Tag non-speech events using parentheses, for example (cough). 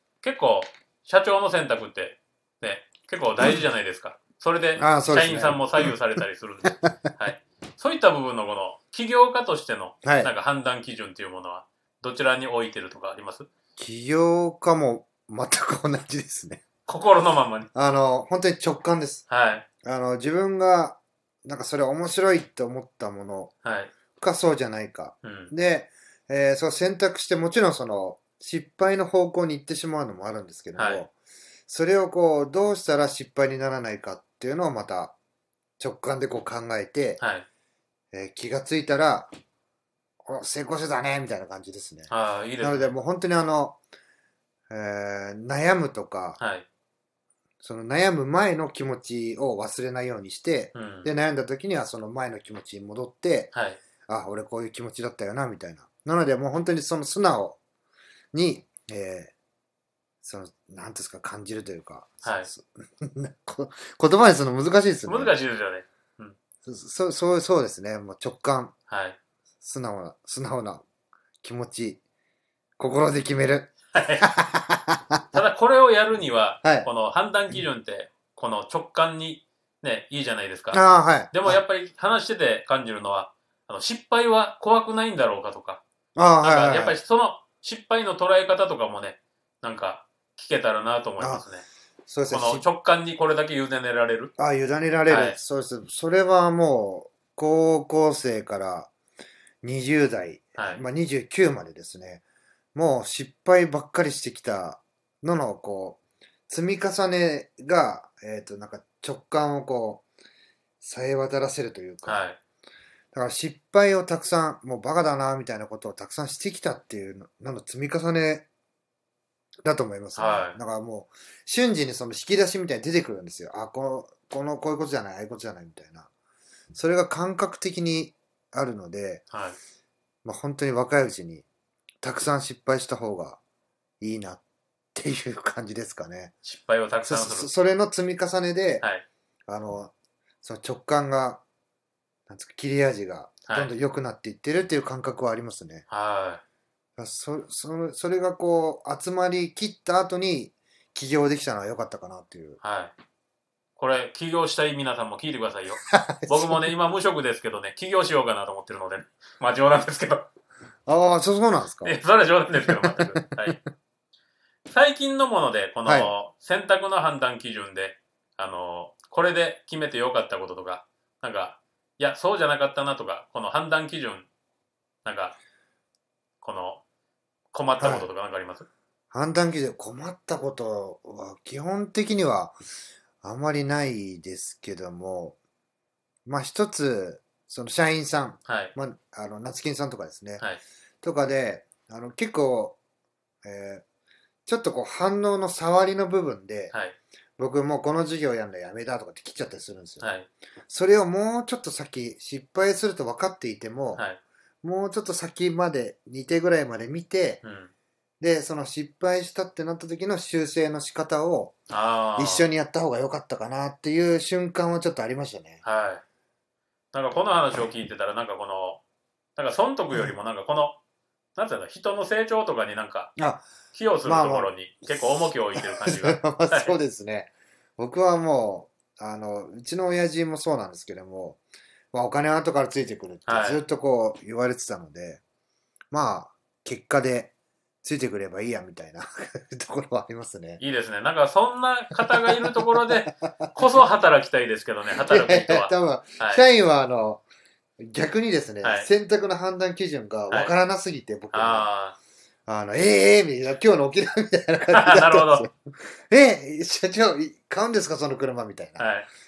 結構、社長の選択って、ね、結構大事じゃないですか。それで、ああ、そうで社すね。員さんも左右されたりするんで、 (laughs) はい。そういった部分のこの、起業家としてのはいなん。か判断基準っていうものは、どちらに置いてるとかあります起業家も全く同じですね。心のままに。あの、本当に直感です。はい。あの、自分が、なんかそれ面白いって思ったものはい。かそうじゃないか。うん。で、えーそう選択して、もちろんその、失敗の方向に行ってしまうのもあるんですけども、はいそれをこう、どうしたら失敗にならないかっていうのをまた直感でこう考えて、はい。えー気がついたら、お成功してたねみたいな感じですね。ああ、いいですなのね。でもう本当にあの、えー悩むとか、はい。その悩む前の気持ちを忘れないようにして、うん。で、悩んだ時にはその前の気持ちに戻って、はい。あ、俺こういう気持ちだったよな、みたいな。なので、もう本当にその素直に、えーその、なんていうんですか、感じるというか、はいそ (laughs) こ言葉にするの難しいですよね。難しいですよね。そそそうそうですね。もう直感、はい。素直な、素直な気持ち、心で決める。ただ、これをやるには、はいこの判断基準って、この直感に、ね、いいじゃないですか。ああ、はい。でも、やっぱり話してて感じるのは、あの失敗は怖くないんだろうかとか、ああ、はいなんはかい。やっぱりその失敗の捉え方とかもね、なんか聞けたらなと思いますね。そうですこね。の直感にこれだけ委ねられる。あ、委ねられる、はいそうです。それはもう、高校生から20代、はい。まあ、29までですね、もう失敗ばっかりしてきたのの、こう、積み重ねが、えっ、と、なんか直感をこう、さえ渡らせるというか、はい。だから失敗をたくさん、もうバカだな、みたいなことをたくさんしてきたっていうの、なの積み重ねだと思います、ねはいだからもう、瞬時にその引き出しみたいに出てくるんですよ。あ、この、この、こういうことじゃない、ああいうことじゃない、みたいな。それが感覚的にあるので、はい。まあ、本当に若いうちに、たくさん失敗した方がいいなっていう感じですかね。失敗をたくさそんそそすそれの積み重ねで、る。はい。あの、その直感が、なんつうか、切れ味がはいどんどん良くなっていってるっていう感覚はありますね。はそそそれがこう、集まり切った後に起業できたのは良かったかなっていう。い。はい。これ、起業したい皆さんも聞いてくださいよ。僕もね、今無職ですけどね、起業しようかなと思ってるので、まあ冗談ですけど。 (laughs) ああ、そうそうなんですかい。やそれは冗談ですけど、全く。はい。最近のもので、こはいの選択の判断基準で、あの、これで決めてよかったこととか、なんか、いや、そうじゃなかったなとか、この判断基準、なんか、この、困ったこととかなんかあります、判断基準、困ったことは基本的にはあまりないですけども、まあ一つ、その社員さん、はい。まあ、あの、夏金さんとかですね。はいとかで、あの、結構、えーちょっとこう反応の触りの部分で、はい。僕もうこの授業やるのやめだとかって切っちゃったりするんですよ。はい。それをもうちょっと先、失敗すると分かっていても、はい。もうちょっと先まで、2手ぐらいまで見て、うん。で、その失敗したってなった時の修正の仕方をああ。一緒にやった方が良かったかなっていう瞬間はちょっとありましたね。はい。なんかこの話を聞いてたら、なんかこの、なんか損得よりもなんかこの、なんていうの、人の成長とかになんかあ、寄与するところに結構重きを置いてる感じが。 (laughs) (laughs) まあそうですね。僕はもう、あの、うちの親父もそうなんですけども、まあ、お金は後からついてくるってはいずっとこう言われてたので、まあ、結果でついてくればいいやみたいな (laughs) ところはありますね。いいですね。なんかそんな方がいるところでこそ働きたいですけどね、働く (laughs) 人は。多分、はい。社員はあの、逆にですね、はい選択の判断基準がわからなすぎて、僕は、ああの、ええええみたいな、今日の沖縄みたいな感じだったんですよ。ええ社長、い買うんですか、その車みたいなあ、。はい。